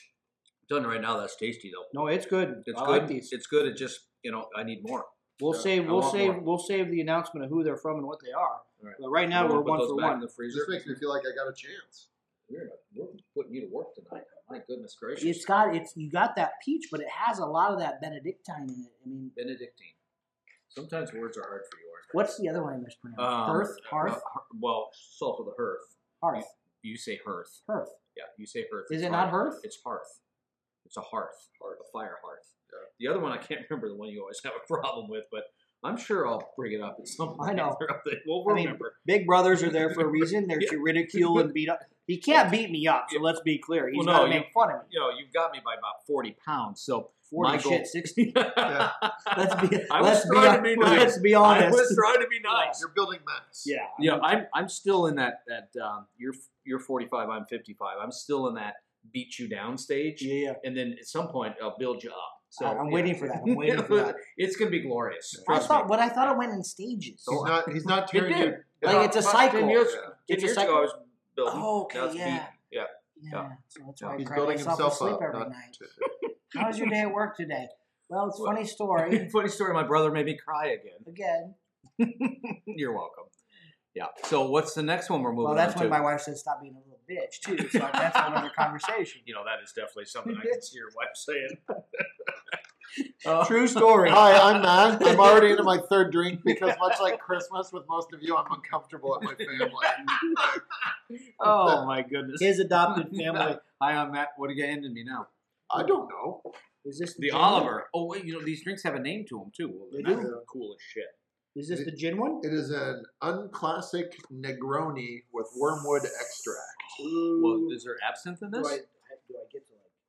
Done right now. That's tasty though. No, it's good. It's I good. like these. It's good. It just you know I need more. We'll Yeah, save I we'll want save more. we'll save the announcement of who they're from and what they are. All right. But right now You wanna we're put one these for back one. in the freezer. This makes me feel like I got a chance. We're, we're putting you to work tonight. My goodness gracious. It's got it's you got that peach, but it has a lot of that Benedictine in it. I mean, Benedictine. Sometimes words are hard for you. Aren't what's the other one I mispronounced? Um, hearth, they? hearth, Uh, her- well, salt of the hearth. hearth, You say hearth. hearth. Yeah, you say hearth. Is It's it not hearth? It's hearth. It's a hearth, hearth. a fire hearth. The other one I can't remember the one you always have a problem with, but I'm sure I'll bring it up at some point. I know. or other. We'll I mean, remember. Big brothers are there for a reason. They're to ridicule and beat up. He can't beat me up, so let's be clear. He's Well, got no, to you- make fun of me. you know, you've got me by about 40 pounds, so 40 Michael- shit, 60. Yeah. Let's be, I was let's, be, trying to be nice. let's be I honest. was trying to be nice. You're building mass. yeah. Yeah, I'm I'm still in that that um, you're you're 45, I'm 55. I'm still in that beat you down stage, Yeah. yeah. and then at some point I'll build you up. So I- I'm Oh, yeah. waiting for that. I'm waiting for that. It's gonna be glorious. I Trust thought, me. but I thought it went in stages. He's not. He's not It tearing did. you. Like, down. it's a About cycle. 10 years ago. Ten It's a years cycle. ago I was building. Oh, now okay, it's yeah. beaten. Yeah. yeah. yeah. So that's why I He's cry building myself himself to sleep up. every not night. to- How was your day at work today? Well, it's a funny story. Funny story. My brother made me cry again. Again. You're welcome. Yeah. So what's the next one we're moving Well, that's on to? when my wife says, stop being a little bitch, too. So that's another conversation. you know, that is definitely something I can see your wife saying. Uh, True story. Hi, I'm Matt. I'm already into my third drink because, much like Christmas with most of you, I'm uncomfortable at my family. oh my goodness. His adopted family. Hi, I'm Matt. What are you handing me now? I don't know. Is this the, The gin One? Oliver. Oh wait, you know these drinks have a name to them too. Well, They that's do. Cool as shit. Is this the gin one? It is an unclassic Negroni with wormwood extract. Well, is there absinthe in do, I, this? do I get to like